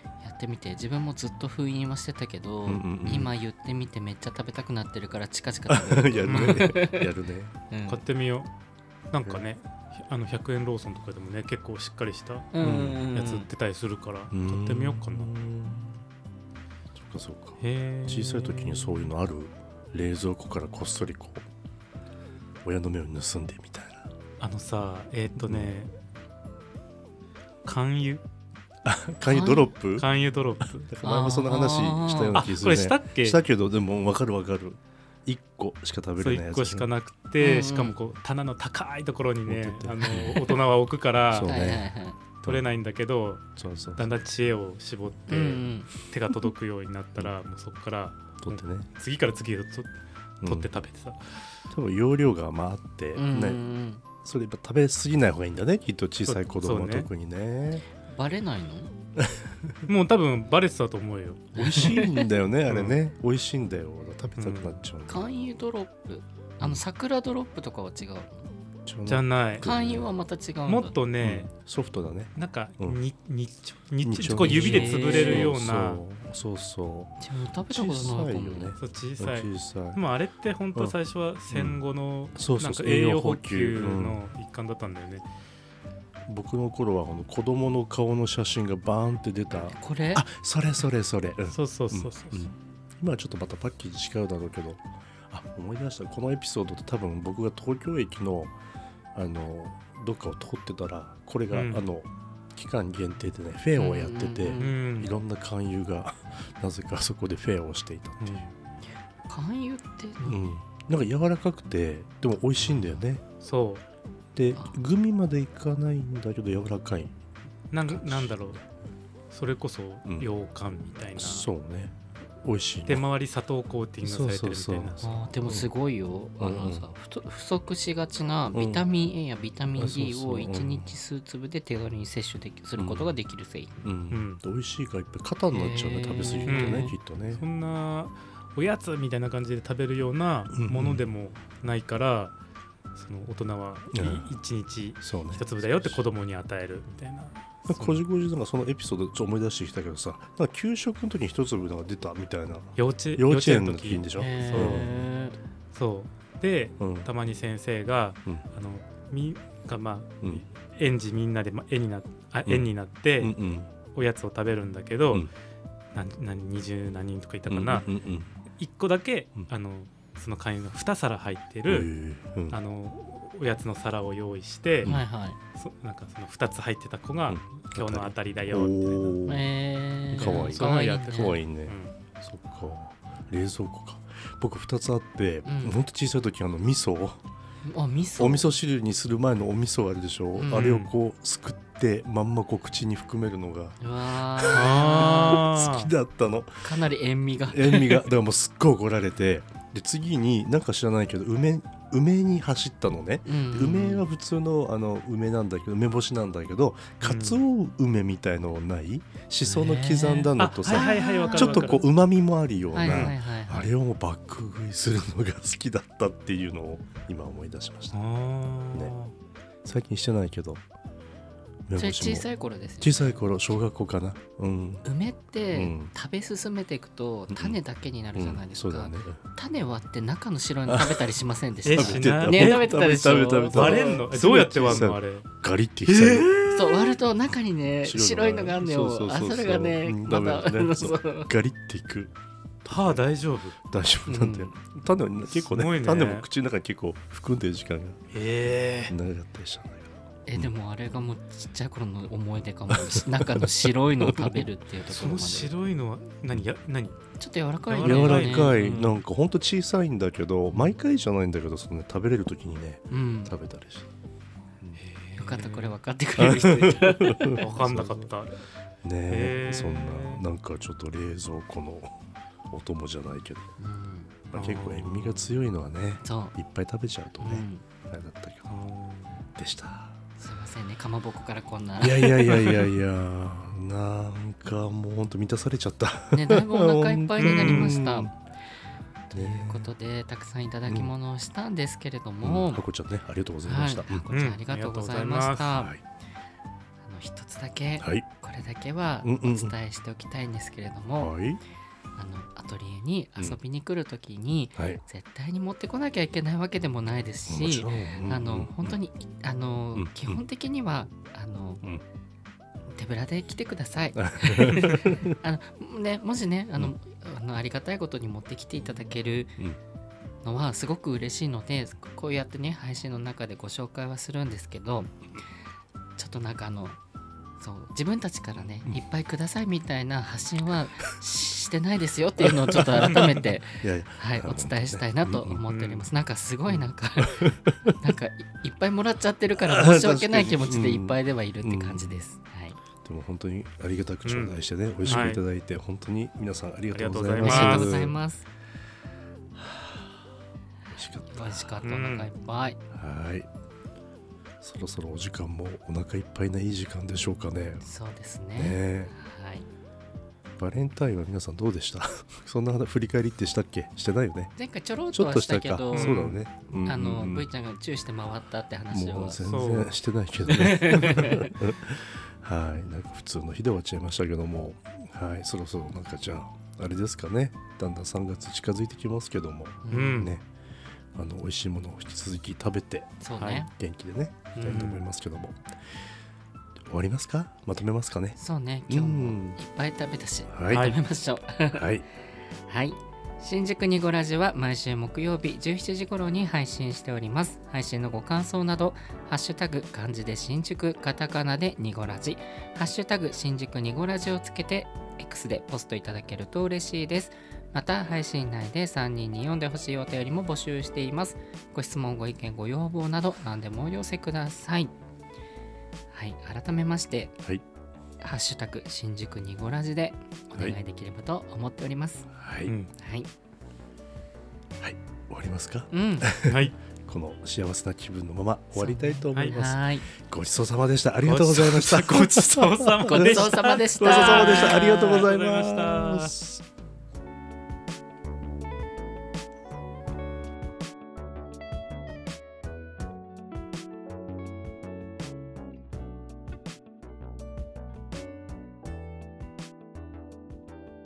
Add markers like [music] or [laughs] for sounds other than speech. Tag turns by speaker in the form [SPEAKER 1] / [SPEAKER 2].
[SPEAKER 1] やってみて自分もずっと封印はしてたけど、
[SPEAKER 2] うんうんうん
[SPEAKER 1] 今言ってみてめっちゃ食べたくなってるから近々食べる
[SPEAKER 2] にやるねやるね
[SPEAKER 1] うん
[SPEAKER 3] 買ってみようなんかね、あの100円ローソンとかでもね結構しっかりしたや
[SPEAKER 1] うんうんうん
[SPEAKER 3] つ売ってたりするから、買ってみようかな
[SPEAKER 2] うんそっかそっか
[SPEAKER 3] へえ
[SPEAKER 2] 小さい時にそういうのある冷蔵庫からこっそりこう親の目を盗んでみたいな
[SPEAKER 3] あのさえーっとね勧誘
[SPEAKER 2] 缶ドロップ
[SPEAKER 3] 勧誘ドロップ
[SPEAKER 2] なんか前もそんな話したような
[SPEAKER 3] あ
[SPEAKER 2] 気がす
[SPEAKER 3] こ
[SPEAKER 2] る、ね、
[SPEAKER 3] れしたっけ
[SPEAKER 2] したけどでも分かる分かる1個しか食べ
[SPEAKER 3] そう
[SPEAKER 2] れない
[SPEAKER 3] 1
[SPEAKER 2] やつ
[SPEAKER 3] 個しかなく
[SPEAKER 1] うんう
[SPEAKER 3] て
[SPEAKER 1] ん
[SPEAKER 3] しかもこう棚の高いところにね
[SPEAKER 2] 持ってて
[SPEAKER 3] あの大人は置くから
[SPEAKER 2] [laughs] そう
[SPEAKER 1] はいはいはい
[SPEAKER 3] 取れないんだけど
[SPEAKER 2] そうそう
[SPEAKER 3] だんだん知恵を絞っ
[SPEAKER 1] う
[SPEAKER 3] て
[SPEAKER 1] んうん
[SPEAKER 3] 手が届くようになったらもうそこから
[SPEAKER 2] 取ってね、
[SPEAKER 3] 次から次へと
[SPEAKER 2] うん
[SPEAKER 3] 取って食べてた、
[SPEAKER 2] 多分容量がまああって、
[SPEAKER 1] うんうんう
[SPEAKER 2] ね
[SPEAKER 1] ん
[SPEAKER 2] それやっぱ食べ過ぎない方がいいんだねきっと小さい子供は
[SPEAKER 3] そうね
[SPEAKER 2] 特にね
[SPEAKER 1] バレないの
[SPEAKER 3] もう多分バレてたと思うよ
[SPEAKER 2] 美味しいんだよねあれね、美味しいんだよ食べたくなっちゃうの、
[SPEAKER 1] 勧誘ドロップあの桜ドロップとかは違うの
[SPEAKER 3] じゃ
[SPEAKER 2] うん
[SPEAKER 3] ない
[SPEAKER 1] 勧誘はまた違うんだ
[SPEAKER 3] もっとね、
[SPEAKER 2] ソフトだね
[SPEAKER 3] なんか
[SPEAKER 2] うん
[SPEAKER 3] ににちょに
[SPEAKER 2] に
[SPEAKER 3] ち
[SPEAKER 2] ちょ
[SPEAKER 3] ょこう指で潰れるような
[SPEAKER 2] そうそうそ
[SPEAKER 1] 自分食
[SPEAKER 2] う
[SPEAKER 1] べたことないかも
[SPEAKER 3] そう小
[SPEAKER 2] 小
[SPEAKER 3] さ
[SPEAKER 2] さい
[SPEAKER 3] い
[SPEAKER 2] よね小さ
[SPEAKER 3] で
[SPEAKER 2] い
[SPEAKER 3] もあれって本当最初は戦後の
[SPEAKER 2] そう
[SPEAKER 3] な
[SPEAKER 2] そう
[SPEAKER 3] か
[SPEAKER 2] んそう
[SPEAKER 3] 栄養補給の一環だったんだよね
[SPEAKER 2] 僕の頃はあの子供の顔の写真がバーンって出た
[SPEAKER 1] これ
[SPEAKER 2] あそれそれそれ、うん
[SPEAKER 3] そうそうそうそう
[SPEAKER 2] うん今はちょっとまたパッケージ違うだろうけどあ思い出したこのエピソードと多分僕が東京駅のあのどっかを通ってたらこれが、
[SPEAKER 3] うん
[SPEAKER 2] あの期間限定でねフェアをやってて、
[SPEAKER 1] うんうんうん
[SPEAKER 3] うん
[SPEAKER 2] いろんな勧誘が [laughs] なぜかあそこでフェアをしていたっていう、
[SPEAKER 1] 勧誘って
[SPEAKER 2] うん、なんか柔らかくてでも美味しいんだよね
[SPEAKER 3] そ
[SPEAKER 2] で
[SPEAKER 1] あ
[SPEAKER 2] グミまでいかないんだけど柔らかいう
[SPEAKER 3] なんかなんだろうそれこそ
[SPEAKER 2] ん
[SPEAKER 3] 羊羹みたいな、
[SPEAKER 2] そうね美味しい
[SPEAKER 3] 手
[SPEAKER 2] ね
[SPEAKER 3] 回り砂糖コーティングされてるみたいな
[SPEAKER 2] そう
[SPEAKER 1] あーでもすごいよ、
[SPEAKER 2] うん
[SPEAKER 1] あのさふと不足しがちな
[SPEAKER 2] うん
[SPEAKER 1] ビタミン A やビタミン
[SPEAKER 2] あそう
[SPEAKER 1] D
[SPEAKER 2] そう
[SPEAKER 1] を
[SPEAKER 2] うん
[SPEAKER 1] 1日数粒で手軽に摂取できすることができるせい、
[SPEAKER 2] うん
[SPEAKER 3] ん
[SPEAKER 2] で美味しいからいっぱい肩になっちゃうね
[SPEAKER 1] へー
[SPEAKER 2] 食べ過ぎると
[SPEAKER 3] うん
[SPEAKER 2] ねきっとね
[SPEAKER 3] そんなおやつみたいな感じで食べるような
[SPEAKER 2] うんうん
[SPEAKER 3] ものでもないから、その大人は
[SPEAKER 2] うん
[SPEAKER 3] 1日
[SPEAKER 2] そうね
[SPEAKER 3] 1粒だよって子供に与えるみたいな。
[SPEAKER 2] なんかこじこじなんかそのエピソードちょっと思い出してきたけどさなんか給食の時に一粒なんか出たみたいな
[SPEAKER 3] 幼稚
[SPEAKER 2] 幼稚園の時でしょ、
[SPEAKER 1] へ
[SPEAKER 3] そうで
[SPEAKER 2] うんうん
[SPEAKER 3] たまに先生が、
[SPEAKER 2] うん
[SPEAKER 3] あのみがま
[SPEAKER 2] うん
[SPEAKER 3] あ園児みんなで、まあ、絵になあ
[SPEAKER 2] うん
[SPEAKER 3] 園になって
[SPEAKER 2] うんうん
[SPEAKER 3] おやつを食べるんだけど、
[SPEAKER 2] うん
[SPEAKER 3] なんなん20何人とかいたかな、
[SPEAKER 2] うんうん
[SPEAKER 3] 一1個だけ、
[SPEAKER 2] うん
[SPEAKER 3] あのその会員が2皿入って
[SPEAKER 2] うん
[SPEAKER 3] る、
[SPEAKER 2] へーうん
[SPEAKER 3] あのおやつの皿を用意して、
[SPEAKER 1] ーはいはい
[SPEAKER 3] そなんかその2つ入ってた子が、
[SPEAKER 2] うん
[SPEAKER 3] 今日の当たりだよ
[SPEAKER 2] お
[SPEAKER 3] みたいな、
[SPEAKER 2] ー
[SPEAKER 1] えー、
[SPEAKER 2] かわいい
[SPEAKER 1] かわいい、ね、
[SPEAKER 3] か
[SPEAKER 2] かわいいね、
[SPEAKER 3] うん
[SPEAKER 2] そっか冷蔵庫か僕2つあって、
[SPEAKER 1] うん
[SPEAKER 2] ほんと小さい時あの味噌を
[SPEAKER 1] あ味噌
[SPEAKER 2] お味噌汁にする前のお味噌あるでしょ、
[SPEAKER 1] うん
[SPEAKER 2] あれをこうすくってまんまこう口に含めるのが
[SPEAKER 1] うわ
[SPEAKER 3] あ
[SPEAKER 2] 好きだったの
[SPEAKER 1] ーかなり塩味が
[SPEAKER 2] 塩味がだからもうすっごい怒られてで次になんか知らないけど梅梅に走ったのね
[SPEAKER 1] うん
[SPEAKER 2] で梅は普通のあの梅なんだけど梅干しなんだけどかつお梅みたいのないしその刻んだのと
[SPEAKER 3] あ
[SPEAKER 2] さ、
[SPEAKER 3] はいはいはいわかる
[SPEAKER 2] ちょっとこううまみもあるような、
[SPEAKER 1] はいはいはいはい
[SPEAKER 2] あれをもうバック食いするのが好きだったっていうのを今思い出しまし
[SPEAKER 3] あ
[SPEAKER 2] た
[SPEAKER 3] ー
[SPEAKER 2] ね最近してないけど梅
[SPEAKER 1] それ
[SPEAKER 2] 干し
[SPEAKER 1] 小
[SPEAKER 2] も
[SPEAKER 1] さい頃ですよね
[SPEAKER 2] 小さい頃小学校かなうん
[SPEAKER 1] 梅って、
[SPEAKER 2] うん
[SPEAKER 1] 食べ進めていくと種だけになるじゃないですか、
[SPEAKER 2] うんそうだね
[SPEAKER 1] 種割って中の白いの食べたりしませんでし
[SPEAKER 3] え
[SPEAKER 1] た
[SPEAKER 3] しない
[SPEAKER 1] ね食べてたでしょ
[SPEAKER 2] 食べた食べた
[SPEAKER 3] 割れんのえどうやって割る
[SPEAKER 2] す
[SPEAKER 3] の
[SPEAKER 2] ご
[SPEAKER 3] あ
[SPEAKER 2] い小さい
[SPEAKER 3] れ
[SPEAKER 2] ガリっていきたい
[SPEAKER 1] そう割ると中にね白い
[SPEAKER 2] 白い
[SPEAKER 1] の
[SPEAKER 2] の
[SPEAKER 1] が
[SPEAKER 2] が
[SPEAKER 1] あんの
[SPEAKER 2] そ
[SPEAKER 1] よ
[SPEAKER 2] うそう
[SPEAKER 1] あ
[SPEAKER 2] そうそう
[SPEAKER 1] それがね
[SPEAKER 2] うん
[SPEAKER 1] また
[SPEAKER 2] ダメだね
[SPEAKER 1] あの
[SPEAKER 2] そう
[SPEAKER 1] そう
[SPEAKER 2] ガリっていく
[SPEAKER 3] 歯大丈夫
[SPEAKER 2] 大丈夫なんだよ、種は結構
[SPEAKER 3] すごい
[SPEAKER 2] ね
[SPEAKER 3] ね
[SPEAKER 2] 種も口の中に結構含んでる時間が
[SPEAKER 3] え
[SPEAKER 2] 長かったりしたんだけど
[SPEAKER 1] えでもあれがもうちっちゃい頃の思い出かもし
[SPEAKER 2] [laughs]
[SPEAKER 1] 中の白いのを食べるっていうとこ
[SPEAKER 3] そ
[SPEAKER 1] ろま
[SPEAKER 3] の
[SPEAKER 1] でちょ
[SPEAKER 3] 白いのは何や何
[SPEAKER 1] っと柔らかい
[SPEAKER 2] 柔
[SPEAKER 1] よ
[SPEAKER 2] ら
[SPEAKER 1] ね
[SPEAKER 2] かい、
[SPEAKER 1] うん
[SPEAKER 2] なんかほんと小さいんだけど毎回じゃないんだけどその、ね、食べれる時にね
[SPEAKER 1] うん
[SPEAKER 2] 食べたりして
[SPEAKER 1] よかったこれ分かってくれる人いた
[SPEAKER 3] 分かんなかった
[SPEAKER 2] ね
[SPEAKER 3] へー
[SPEAKER 2] えそんななんかちょっと冷蔵庫のお供じゃないけど、
[SPEAKER 1] うん
[SPEAKER 2] まあ、結構塩味が強いのはね
[SPEAKER 1] そう
[SPEAKER 2] いっぱい食べちゃうと
[SPEAKER 1] う
[SPEAKER 2] ね、
[SPEAKER 1] ん
[SPEAKER 2] あれだったけ
[SPEAKER 3] あ
[SPEAKER 2] ど
[SPEAKER 3] ー
[SPEAKER 2] でした
[SPEAKER 1] すいませんねかまぼこからこんない
[SPEAKER 2] やいやいやいやいやなんかもうほんと満たされちゃった
[SPEAKER 1] ねだいぶお腹いっぱいになりました
[SPEAKER 2] うん
[SPEAKER 1] ということでたくさんいただき物をしたんですけれども、
[SPEAKER 2] うんハコちゃんねありがとうございま
[SPEAKER 1] は
[SPEAKER 2] し
[SPEAKER 1] い
[SPEAKER 2] た、うん
[SPEAKER 1] こちらありがとうございました、あ
[SPEAKER 2] はい
[SPEAKER 1] の一つだけ、
[SPEAKER 2] はい
[SPEAKER 1] これだけは
[SPEAKER 2] うん
[SPEAKER 1] お
[SPEAKER 2] うんうん
[SPEAKER 1] 伝えしておきたいんですけれども、
[SPEAKER 2] はい
[SPEAKER 1] あのアトリエに遊びに来る時に、
[SPEAKER 2] はい
[SPEAKER 1] 絶対に持ってこなきゃいけないわけでもないです
[SPEAKER 2] も
[SPEAKER 1] し
[SPEAKER 2] ち、ろんうん
[SPEAKER 1] あの本当
[SPEAKER 2] に
[SPEAKER 1] にあの、
[SPEAKER 2] うん
[SPEAKER 1] 基本的にはあの、
[SPEAKER 2] うん
[SPEAKER 1] 手ぶらで来てくだ
[SPEAKER 2] [laughs]
[SPEAKER 1] さい。あのね、もしねあの、
[SPEAKER 2] う
[SPEAKER 1] あのありがたいことに持ってきていただけるのはすごく嬉しいのでこうやってね配信の中でご紹介はするんですけどちょっとなんかあのそう自分たちからね
[SPEAKER 2] うん
[SPEAKER 1] いっぱいくださいみたいな発信はししてないですよっていうのをちょっと改めて、
[SPEAKER 2] いやいや
[SPEAKER 1] はい、
[SPEAKER 2] なる
[SPEAKER 1] お
[SPEAKER 2] ほどね
[SPEAKER 1] 伝えしたいなと思っております。なんかすごいなんか [laughs] なんかいいっぱいもらっちゃってる
[SPEAKER 2] [laughs]
[SPEAKER 1] から申し訳ない気持ちでいっぱいではいるって感じです。はい、
[SPEAKER 2] でも本当にありがたく頂戴してね、美味しくいただいて、本当に皆さんありがとうござい
[SPEAKER 1] あり
[SPEAKER 2] ます。
[SPEAKER 3] あり
[SPEAKER 1] がとうございます。
[SPEAKER 2] 美味しかっ
[SPEAKER 1] 美味しかったお
[SPEAKER 3] うん
[SPEAKER 1] 腹いっぱい。
[SPEAKER 2] た。はい。そろそろお時間もお腹いっぱいないい時間でしょうかね。
[SPEAKER 1] そうです
[SPEAKER 2] ね
[SPEAKER 1] ね。
[SPEAKER 2] え
[SPEAKER 1] はい。
[SPEAKER 2] バレンタインは皆さんどうでした [laughs] そんな振り返りってしたっけしてないよね。
[SPEAKER 1] 前回ちょろっ
[SPEAKER 2] ち
[SPEAKER 1] と
[SPEAKER 2] ょっ
[SPEAKER 1] は
[SPEAKER 2] と
[SPEAKER 1] し
[SPEAKER 2] した
[SPEAKER 1] たけ
[SPEAKER 2] か。
[SPEAKER 1] ど、
[SPEAKER 2] そうだね。うんうんうん
[SPEAKER 1] あの、V ちゃんがチューして回ったって話を
[SPEAKER 2] もう全
[SPEAKER 3] そう
[SPEAKER 2] 然してないけどね。 [laughs] はい、なんか普通の日で終わっちゃいましたけども、はい、そろそろなんかじゃああれですかね。だんだん3月近づいてきますけども、
[SPEAKER 3] う
[SPEAKER 1] うん
[SPEAKER 3] ん
[SPEAKER 2] ね、あの美味しいものを引き続き食べて
[SPEAKER 1] そうね、。
[SPEAKER 3] はい
[SPEAKER 2] 元気でね、いきたいと思いますけども、終わりますか？まとめますかね
[SPEAKER 1] そうね今日
[SPEAKER 2] う
[SPEAKER 1] も
[SPEAKER 2] ん
[SPEAKER 1] いっぱい食べたし、
[SPEAKER 2] はい
[SPEAKER 1] 食べましょう
[SPEAKER 2] はい、
[SPEAKER 1] はい新宿にごラジは毎週木曜日17時頃に配信しております配信のご感想などハッシュタグ漢字で新宿カタカナでにごラジハッシュタグ新宿にごラジをつけて X でポストいただけると嬉しいですまた配信内で3人に読んでほしいお便りも募集していますご質問ご意見ご要望など何でもお寄せくださいはい改めまして
[SPEAKER 2] はい
[SPEAKER 1] ハッシュタグ新宿にごラジでお願
[SPEAKER 2] はい
[SPEAKER 1] いできればと思っております。
[SPEAKER 2] はい、
[SPEAKER 3] うん
[SPEAKER 1] はい。
[SPEAKER 2] 終わりますか
[SPEAKER 3] [laughs]
[SPEAKER 1] うん。
[SPEAKER 3] はい
[SPEAKER 2] この幸せな気分のまま終わりたいと思います、
[SPEAKER 1] はーい。
[SPEAKER 2] ごちそうさまでしたありがとうございました
[SPEAKER 3] ごちそうさま
[SPEAKER 1] ご
[SPEAKER 3] でし
[SPEAKER 1] ち
[SPEAKER 3] た
[SPEAKER 1] そうさまでし
[SPEAKER 2] [laughs] ごちそうさまでした
[SPEAKER 1] た。
[SPEAKER 2] ありがとうござい
[SPEAKER 3] ありがとうござい
[SPEAKER 2] ま
[SPEAKER 3] ま
[SPEAKER 2] した
[SPEAKER 1] ニ